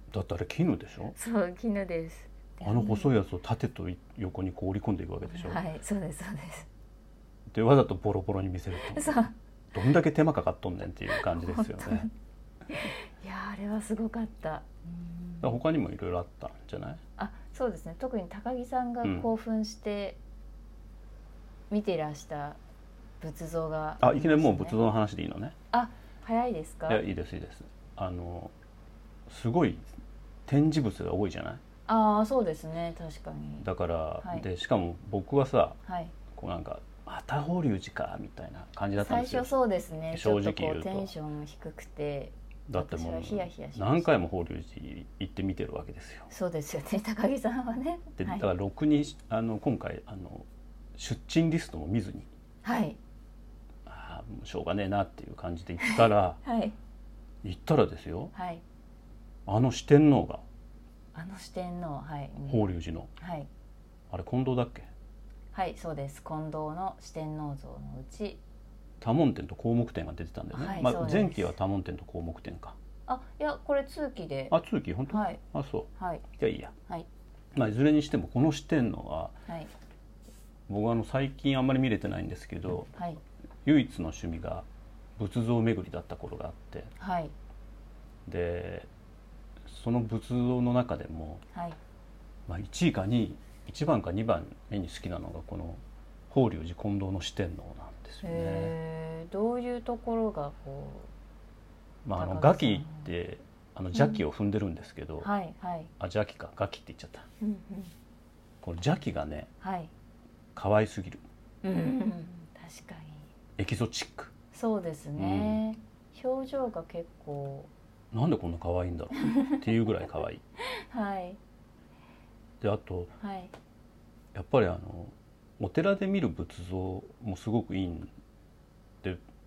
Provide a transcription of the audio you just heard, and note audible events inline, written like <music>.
だってあれ絹でしょそう絹ですあの細いいやつを縦と横にこう織り込んでいくわけでしょ、はいそうですそうででわざとボロボロに見せるとすそうどんだけ手間かかっとんねんっていう感じですよ本当ねにいやーあれはすごかったうん他にもいろいろあったんじゃないあそうですね特に高木さんがうん興奮して見ていらした仏像があいきなりもうです仏ね像の話でいいのねあ早いですかいやいいですいいですあのすごい展示物が多いじゃないああそうですね確かにだから、はいでしかも僕はさはいこうなんか「また法隆寺か」みたいな感じだったん最ですよ初そうですねちょ正っ直とこ言ううとテンション低くてだっても私はヒヤヒヤしましうた何回も法隆寺行ってみてるわけですよそうですよね高木さんはねではだいからろくにあの今回あの出陳リストも見ずにはいああもうしょうがねえなっていう感じで行った <laughs> らはい行ったらですよはいあの四天王があの四天王はい、うん法隆寺のはいあれ近藤だっけはいそうです近藤の四天王像のうち多聞天と項目天が出てたんだよね、はいまそうあ、です前期は多聞天と項目天かあいやこれ通期であ通期本当、はいあそうはいじゃあいいや、はいまあ、いずれにしてもこの四天王ははい僕はあの最近あんまり見れてないんですけどはい唯一の趣味が仏像巡りだった頃があってはいでその仏像の中でも、はいまあ、1位か2位1番か2番目に好きなのがこの法隆寺近藤の四天王なんですよね。へえどういうところがこまあ、あの高ガ橋さんキってあの邪気を踏んでるんですけど、うあはいはい、邪気かガキって言っちゃったうんうん、この邪気がねはい、可愛すぎるうんうん、確かにエキゾチックそうですね、表情が結構なんでこんな可愛いんだろうっていうぐらい可愛いはいであとはいやっぱりあのお寺で見る仏像もすごくいいんで、